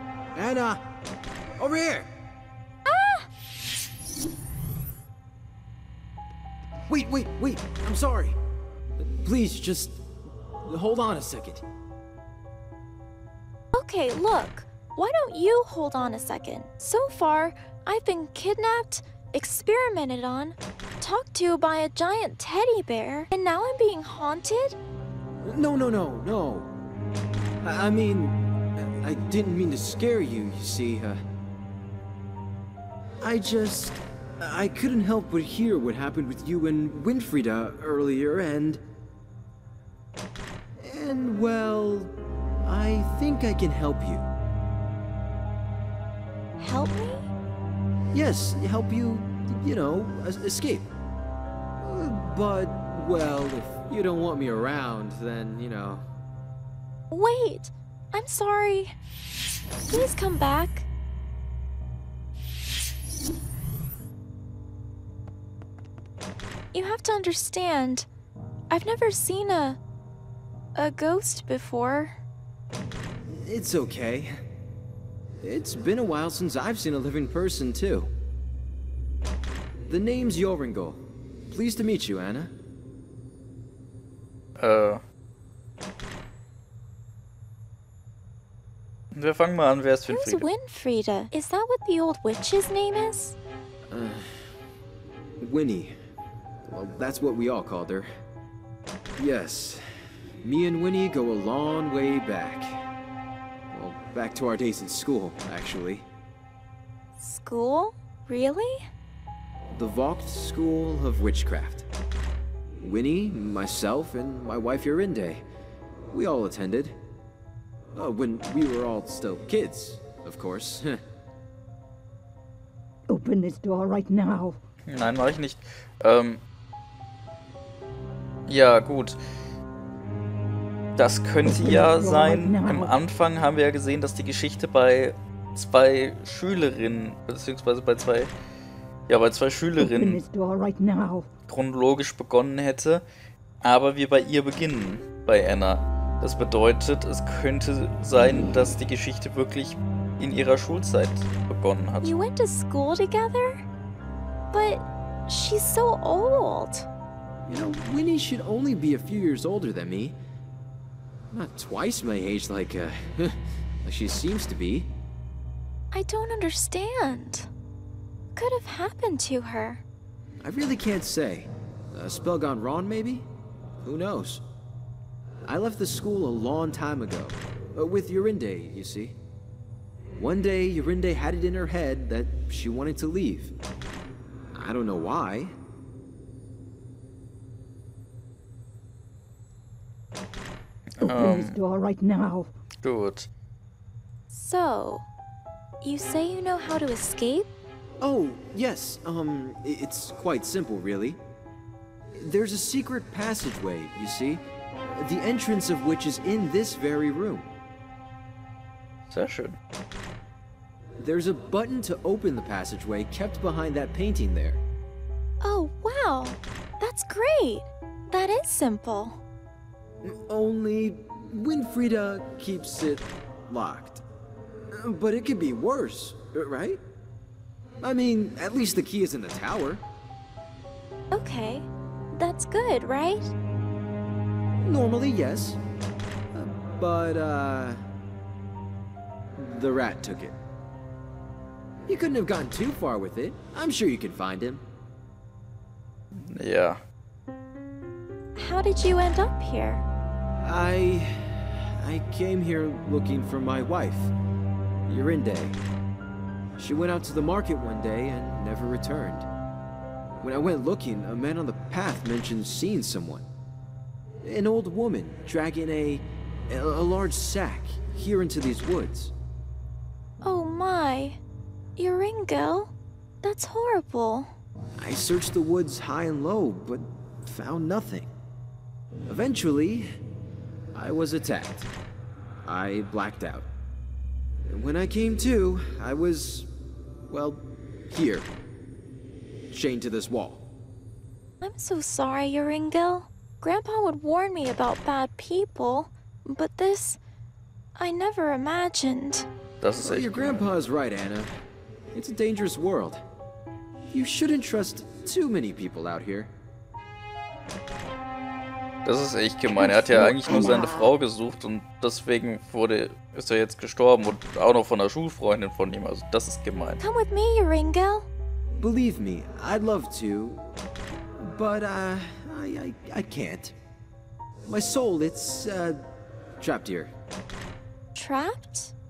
Anna! Over here! Wait, wait, wait! I'm sorry! Please, just hold on a second. Okay, look. Why don't you hold on a second? So far, I've been kidnapped, experimented on, talked to by a giant teddy bear, and now I'm being haunted? No, no, no, no. I, I mean, I didn't mean to scare you, you see. Uh, I just. I couldn't help but hear what happened with you and Winfrieda earlier, and. And, well. I think I can help you. Help me? Yes, help you, you know, escape. But, well, if you don't want me around, then, you know. Wait! I'm sorry. Please come back. You have to understand. I've never seen a. a ghost before. It's okay. It's been a while since I've seen a living person, too. The name's Yoringel. Pleased to meet you, Anna. Äh. Wir fangen mal an, wer ist Who's Winfrieda? Is that what the old witch's name is? Uh, Winnie. Well, that's what we all called her. Yes, me and Winnie go a long way back. Well, back to our days in school, actually. School? Really? The Vogt School of Witchcraft. Winnie, myself, and my wife Yorinde. We all attended. Uh, when we were all still kids, of course. Open this door right now. Nein, mache ich nicht. Ähm. Ja, gut. Das könnte ja sein. Am Anfang haben wir ja gesehen, dass die Geschichte bei zwei Schülerinnen, beziehungsweise bei zwei, ja, bei zwei Schülerinnen chronologisch begonnen hätte, aber wir bei ihr beginnen, bei Anna. Das bedeutet, es könnte sein, dass die Geschichte wirklich in ihrer Schulzeit begonnen hat. You went to school together? But she's so old. you know, Winnie should only be a few years older than me. Not twice my age like, uh, like she seems to be. I don't understand. Could have happened to her. I really can't say. A spell gone wrong, maybe? Who knows? I left the school a long time ago. Uh, with Yorinde, you see. One day, Yorinde had it in her head that she wanted to leave. I don't know why. Open this door right now. Gut. So, you say you know how to escape? Oh, yes, um, it's quite simple, really. There's a secret passageway, you see, the entrance of which is in this very room. Sehr schön. There's a button to open the passageway kept behind that painting there. Oh, wow. That's great. That is simple. Only Winfrieda keeps it locked. But it could be worse, right? I mean, at least the key is in the tower. Okay. That's good, right? Normally, yes. Uh, But, uh. The rat took it. You couldn't have gotten too far with it. I'm sure you could find him. Yeah. How did you end up here? I. I came here looking for my wife, Yorinde. She went out to the market one day and never returned. When I went looking, a man on the path mentioned seeing someone. An old woman dragging a. a, a large sack here into these woods. Oh my. Yoringel? That's horrible. I searched the woods high and low, but found nothing. Eventually, I was attacked. I blacked out. And when I came to, I was, well, here. Chained to this wall. I'm so sorry, Yoringel. Grandpa would warn me about bad people, but this. I never imagined. Das ist Well, your grandpa is right, Anna. It's a dangerous world. You shouldn't trust too many people out here. Das ist echt gemein. Er hat ja eigentlich nur seine Frau gesucht und deswegen wurde, ist er jetzt gestorben und auch noch von einer Schulfreundin von ihm. Also das ist gemein. Come with me, Uringil. Believe me, I'd love to, but uh, I, I, I can't. My soul, it's uh, trapped here. Trapped?